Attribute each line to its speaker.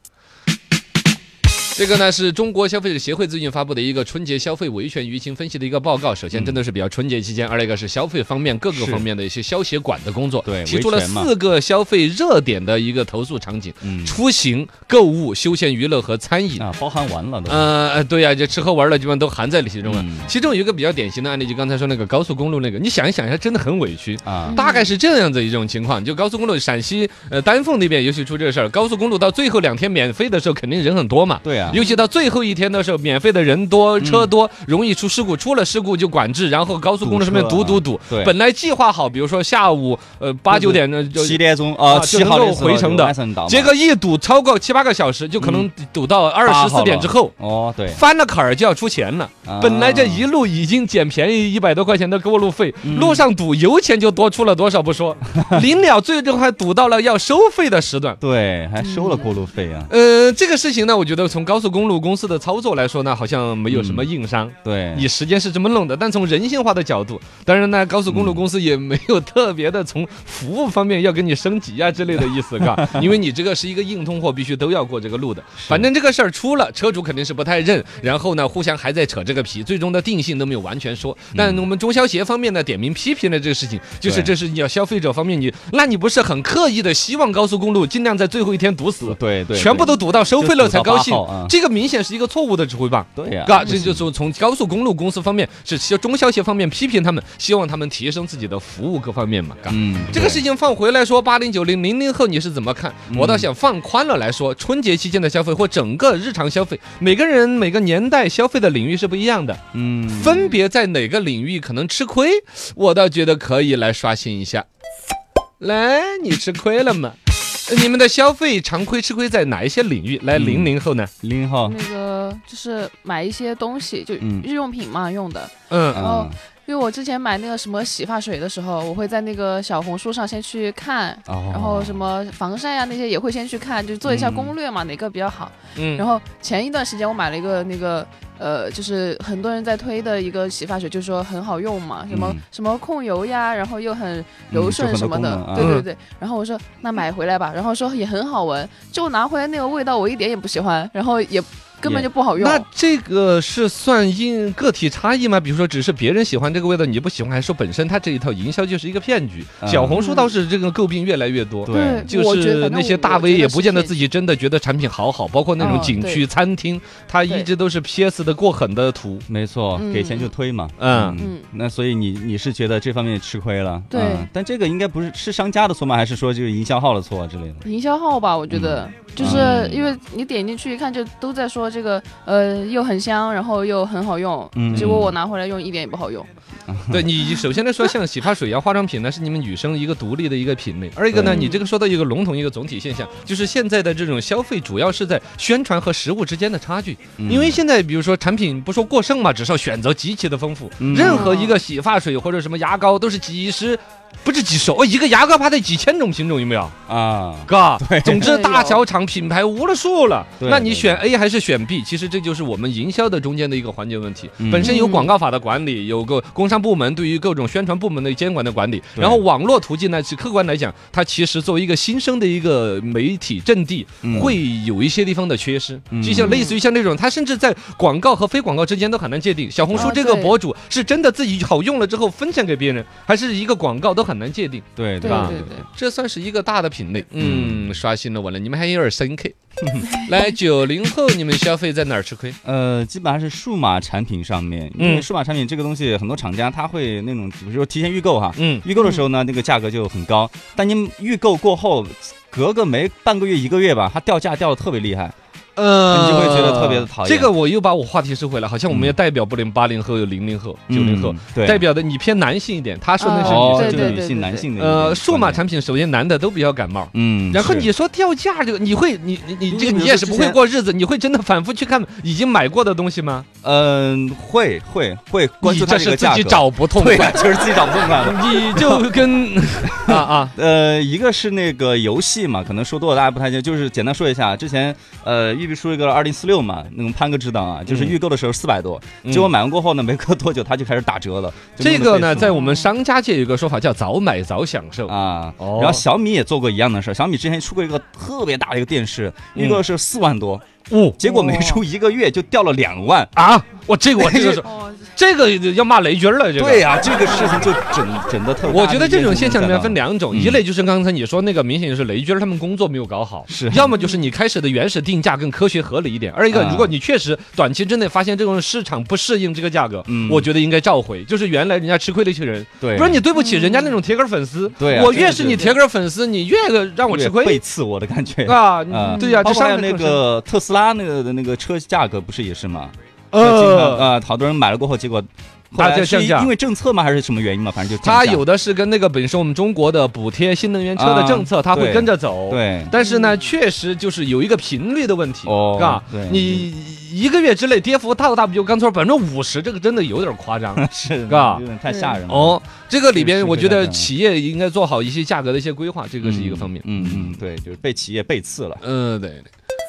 Speaker 1: 这个呢是中国消费者协会最近发布的一个春节消费维权舆情分析的一个报告。首先，真的是比较春节期间；二一个是消费方面各个
Speaker 2: 是
Speaker 1: 方面的一些消协管的工作，
Speaker 2: 对
Speaker 1: 提出了
Speaker 2: 维权嘛
Speaker 1: 四个消费热点的一个投诉场景。
Speaker 2: 嗯
Speaker 1: 出行、购物、休闲娱乐和餐饮。
Speaker 2: 啊，包含完了都。
Speaker 1: 呃，对呀、这吃喝玩乐基本上都含在里其中了。啊
Speaker 2: 嗯
Speaker 1: 其中有一个比较典型的案例，就刚才说那个高速公路那个，你想一想，它真的很委屈。
Speaker 2: 啊，
Speaker 1: 大概是这样子一种情况，就高速公路，陕西呃丹凤那边尤其出这事儿。高速公路到最后两天免费的时候，肯定人很多嘛。
Speaker 2: 对啊，
Speaker 1: 尤其到最后一天的时候，免费的人多车多，容易出事故。出了事故就管制，然后高速公路上面
Speaker 2: 堵
Speaker 1: 堵
Speaker 2: 车啊
Speaker 1: 堵堵。
Speaker 2: 对
Speaker 1: 本来计划好，比如说下午呃八九点呢，就
Speaker 2: 七点钟
Speaker 1: 啊
Speaker 2: 啊，
Speaker 1: 就
Speaker 2: 七号
Speaker 1: 能够
Speaker 2: 的时候
Speaker 1: 回程
Speaker 2: 就
Speaker 1: 的
Speaker 2: 完成到嘛
Speaker 1: 结果一堵超过七八个小时，就可能堵到二
Speaker 2: 嗯
Speaker 1: 十
Speaker 2: 八号
Speaker 1: 四
Speaker 2: 了
Speaker 1: 点之后。
Speaker 2: 哦，对，
Speaker 1: 翻了坎儿就要出钱了，
Speaker 2: 啊
Speaker 1: 本来这一路已经捡便宜一百多块钱的过路费，
Speaker 2: 嗯
Speaker 1: 路上堵油钱就多出了多少不 说，临了最终还堵到了要收费的时段。
Speaker 2: 对，还收了过路费啊，
Speaker 1: 呃，这个事情呢，我觉得从高速公路公司的操作来说呢，好像没有什
Speaker 2: 嗯
Speaker 1: 么硬伤。
Speaker 2: 对，
Speaker 1: 你时间是这么弄的，但从人性化的角度，当然呢，高速公路公司也没有特别的从服务方面要给你升级啊之类的意思，嘎， 因为你这个是一个硬通货，必须都要过这个路的。反正这个事儿出了，车主肯定是不太认，然后呢，互相还在扯这个皮，最终的定性都没有完全说。但我们中消协方面呢，点名批评了这个事情，就是
Speaker 2: 对
Speaker 1: 这是你要消费者方面你，那你不是很刻意的希望高速公路尽量在最后一天堵死？
Speaker 2: 对对，
Speaker 1: 全部都堵到收费了才高兴
Speaker 2: 就堵到八号啊，
Speaker 1: 这个明显是一个错误的指挥棒。
Speaker 2: 对呀，
Speaker 1: 啊，这就从从高速公路公司方面是消中消协方面批评他们，希望他们提升自己的服务各方面嘛。嘎
Speaker 2: 嗯，
Speaker 1: 这个事情放回来说，八零九零零零后你是怎么看？
Speaker 2: 嗯
Speaker 1: 我倒想放宽了来说，春节期间的消费或整个日常消费，每个人每个年代消费的领域是不一样的，
Speaker 2: 嗯，
Speaker 1: 分别在哪个领域可能吃亏，我倒觉得可以来刷新一下。来，你吃亏了吗？呃你们的消费常规吃亏在哪一些领域？来，
Speaker 2: 嗯
Speaker 1: 零零后呢？
Speaker 2: 零号，
Speaker 3: 那个就是买一些东西，就
Speaker 2: 嗯
Speaker 3: 日用品嘛用的。
Speaker 1: 嗯，
Speaker 3: 哦
Speaker 2: 啊
Speaker 3: 因为我之前买那个什么洗发水的时候，我会在那个小红书上先去看，
Speaker 2: 哦嗯
Speaker 3: 然后什么防晒啊那些也会先去看，就做一下攻略嘛，哪个比较好。
Speaker 1: 嗯
Speaker 3: 然后前一段时间我买了一个那个呃，就是很多人在推的一个洗发水，就说很好用嘛，什么、
Speaker 2: 嗯
Speaker 3: 什么控油呀，然后又很
Speaker 2: 嗯
Speaker 3: 柔
Speaker 2: 就
Speaker 3: 顺
Speaker 2: 很多
Speaker 3: 什么
Speaker 2: 功
Speaker 3: 的，
Speaker 2: 能啊
Speaker 3: 对对对。然后我说那买回来吧，然后说也很好闻，就拿回来那个味道我一点也不喜欢，然后也根本
Speaker 2: 也
Speaker 3: 就不好用。
Speaker 1: 那这个是算因个体差异吗？比如说，只是别人喜欢这个味道，你不喜欢，还是说本身它这一套营销就是一个骗局？
Speaker 2: 嗯
Speaker 1: 小红书倒是这个诟病越来越多。
Speaker 2: 对，
Speaker 1: 就
Speaker 3: 我觉
Speaker 1: 是
Speaker 3: 得
Speaker 1: 那些大 V 也不见得自
Speaker 3: 己。
Speaker 1: 己真的觉得产品好好，包括那种
Speaker 3: 嗯
Speaker 1: 景区、
Speaker 3: 对
Speaker 1: 餐厅，它一直都是 PS 的过狠的图。
Speaker 2: 没错，
Speaker 3: 嗯
Speaker 2: 给钱就推嘛，
Speaker 1: 嗯
Speaker 3: 嗯，
Speaker 2: 那所以你你是觉得这方面吃亏了，
Speaker 3: 对
Speaker 2: 嗯但这个应该不是是商家的错吗？还是说就是营销号的错之类的？
Speaker 3: 营销号吧，我觉
Speaker 1: 嗯
Speaker 3: 得、就是因为你点进去一看，就都在说这个，呃，又很香，然后又很好用。
Speaker 2: 嗯
Speaker 3: 结果我拿回来用一点也不好用。
Speaker 1: 对你首先来说，像洗发水啊、化妆品呢，是你们女生一个独立的一个品类；二一个呢，
Speaker 2: 对
Speaker 1: 你这个说到一个笼统一个总体现象，就是现在的这种消费主要是在宣传和实物之间的差距。
Speaker 2: 嗯
Speaker 1: 因为现在比如说产品不说过剩嘛，只是选择极其的丰富，
Speaker 2: 嗯
Speaker 1: 任何一个洗发水或者什么牙膏都是几十。不是几十哦，一个牙膏它得几千种品种，有没有？
Speaker 2: 啊，
Speaker 1: 哥，总之
Speaker 3: 对
Speaker 1: 大小厂品牌无了数了。
Speaker 2: 对
Speaker 1: 那你
Speaker 2: 对
Speaker 1: 选 A 还是选 B？其实这就是我们营销的中间的一个环节问题。
Speaker 2: 嗯
Speaker 1: 本身有广告法的管理，有个工商部门对于各种宣传部门的监管的管理，
Speaker 2: 对
Speaker 1: 然后网络途径呢，是客观来讲，它其实作为一个新生的一个媒体阵地，
Speaker 2: 嗯
Speaker 1: 会有一些地方的缺失，
Speaker 2: 嗯
Speaker 1: 就像类似于像这种，它甚至在广告和非广告之间都很难界定。小红书
Speaker 3: 啊
Speaker 1: 这个
Speaker 3: 对
Speaker 1: 博主是真的自己好用了之后分享给别人，还是一个广告都很难界定，
Speaker 2: 对
Speaker 3: 对
Speaker 1: 吧
Speaker 3: 对对，
Speaker 1: 这算是一个大的品类。嗯，刷新了我了，你们还有点深刻。 来，九零后你们消费在哪儿吃亏？
Speaker 2: 呃，基本上是数码产品上面，因
Speaker 1: 嗯
Speaker 2: 为数码产品这个东西，很多厂家他会那种，比如说提前预购哈，
Speaker 1: 嗯，
Speaker 2: 预购的时候呢，那个价格就很高，但您预购过后，隔个没半个月一个月吧，它掉价掉的特别厉害。
Speaker 1: 嗯，
Speaker 2: 你就会觉得特别的讨厌
Speaker 1: 这个我又把我话题收回来，好像我们也代表不了八零后、零零后、九零后
Speaker 2: 嗯，对
Speaker 1: 代表的你偏男性一点，他说的是
Speaker 2: 哦，
Speaker 1: 女
Speaker 2: 这
Speaker 3: 对
Speaker 1: 性。
Speaker 2: 个
Speaker 3: 对
Speaker 2: 女
Speaker 3: 对
Speaker 2: 性
Speaker 3: 对
Speaker 2: 男性的
Speaker 1: 呃，数码
Speaker 2: 产，
Speaker 1: 产品首先男的都比较感冒。
Speaker 2: 嗯，
Speaker 1: 然后
Speaker 2: 是
Speaker 1: 你说掉价这个，你会你你你
Speaker 2: 因为
Speaker 1: 这个
Speaker 2: 比
Speaker 1: 你
Speaker 2: 如说
Speaker 1: 也是不
Speaker 2: 之
Speaker 1: 会
Speaker 2: 前
Speaker 1: 过日子，你会真的反复去看已经买过的东西吗？
Speaker 2: 嗯会会会关
Speaker 1: 你
Speaker 2: 注
Speaker 1: 这
Speaker 2: 它这
Speaker 1: 是
Speaker 2: 个
Speaker 1: 自
Speaker 2: 价格，
Speaker 1: 己找不痛
Speaker 2: 对
Speaker 1: 快，
Speaker 2: 啊，就是自己找不痛快的。
Speaker 1: 你就跟 啊啊，
Speaker 2: 呃，一个是那个游戏嘛，可能说多了大家不太清，就是简单说一下，之前呃育碧出一个二零四六嘛，那种潘哥知道啊，就是
Speaker 1: 嗯
Speaker 2: 预购的时候四百多，
Speaker 1: 嗯
Speaker 2: 结果买完过后呢，没隔多久它就开始打折了。就
Speaker 1: 这
Speaker 2: 弄得
Speaker 1: 个
Speaker 2: 倍
Speaker 1: 呢，
Speaker 2: 数
Speaker 1: 在我们商家界有一个说法叫早买早享受。
Speaker 2: 啊。
Speaker 1: 哦
Speaker 2: 然后小米也做过一样的事儿，小米之前出过一个特别大的一个电视，
Speaker 1: 嗯
Speaker 2: 预购是四万多，
Speaker 1: 哦
Speaker 2: 结果没出一个月就掉了两万。
Speaker 1: 啊，我这个我这个 是
Speaker 3: 哦，
Speaker 1: 这个要骂雷军了，这个。啊
Speaker 2: 对呀、这个事情就整整的特别大的一件事情。
Speaker 1: 我觉得这种现象里面分
Speaker 2: 两
Speaker 1: 两种，
Speaker 2: 嗯
Speaker 1: 一类就是刚才你说那个，明显就是雷军儿他们工作没有搞好，
Speaker 2: 是
Speaker 1: 要么就是你开始的原始定价更科学合理一点；二一个，
Speaker 2: 啊
Speaker 1: 如果你确实短期之内发现这种市场不适应这个价格，
Speaker 2: 嗯
Speaker 1: 我觉得应该召回，就是原来人家吃亏的一些人，
Speaker 2: 对，
Speaker 1: 不然你对嗯不起人家那种铁杆粉丝。
Speaker 2: 对啊
Speaker 1: 我
Speaker 2: 真的
Speaker 1: 越是
Speaker 2: 是
Speaker 1: 你铁杆粉丝，你越让我吃
Speaker 2: 对背
Speaker 1: 亏
Speaker 2: 刺我的感觉。
Speaker 1: 啊！
Speaker 2: 啊
Speaker 1: 对呀，
Speaker 2: 包
Speaker 1: 这
Speaker 2: 括还
Speaker 1: 上
Speaker 2: 有
Speaker 1: 面呃
Speaker 2: 那个特斯拉那个的那个车价格不是也是吗？经常
Speaker 1: 呃。
Speaker 2: 呃，好多人买了过后，结果后
Speaker 1: 大
Speaker 2: 来
Speaker 1: 家
Speaker 2: 是
Speaker 1: 降价
Speaker 2: 因为政策吗？还是什么原因嘛？反正就降价
Speaker 1: 它有的是跟那个本身我们中国的补贴新能源车的政策，
Speaker 2: 啊
Speaker 1: 它会
Speaker 2: 对
Speaker 1: 跟着走。
Speaker 2: 对
Speaker 1: 但是呢，确实就是有一个频率的问题，
Speaker 2: 哦
Speaker 1: 是吧
Speaker 2: 对？
Speaker 1: 你一个月之内跌幅大不大？比如刚才说百分之五十，这个真的有点夸 张。
Speaker 2: 是
Speaker 1: 嘎
Speaker 2: 有点太吓人了。
Speaker 1: 哦，这个里边
Speaker 2: 是
Speaker 1: 我
Speaker 2: 是
Speaker 1: 觉
Speaker 2: 这
Speaker 1: 得
Speaker 2: 样的
Speaker 1: 企业应该做好一些价格的一些规划，这
Speaker 2: 嗯，
Speaker 1: 个是一个方面。
Speaker 2: 嗯嗯，对，就是被企业背刺了。
Speaker 1: 嗯，对。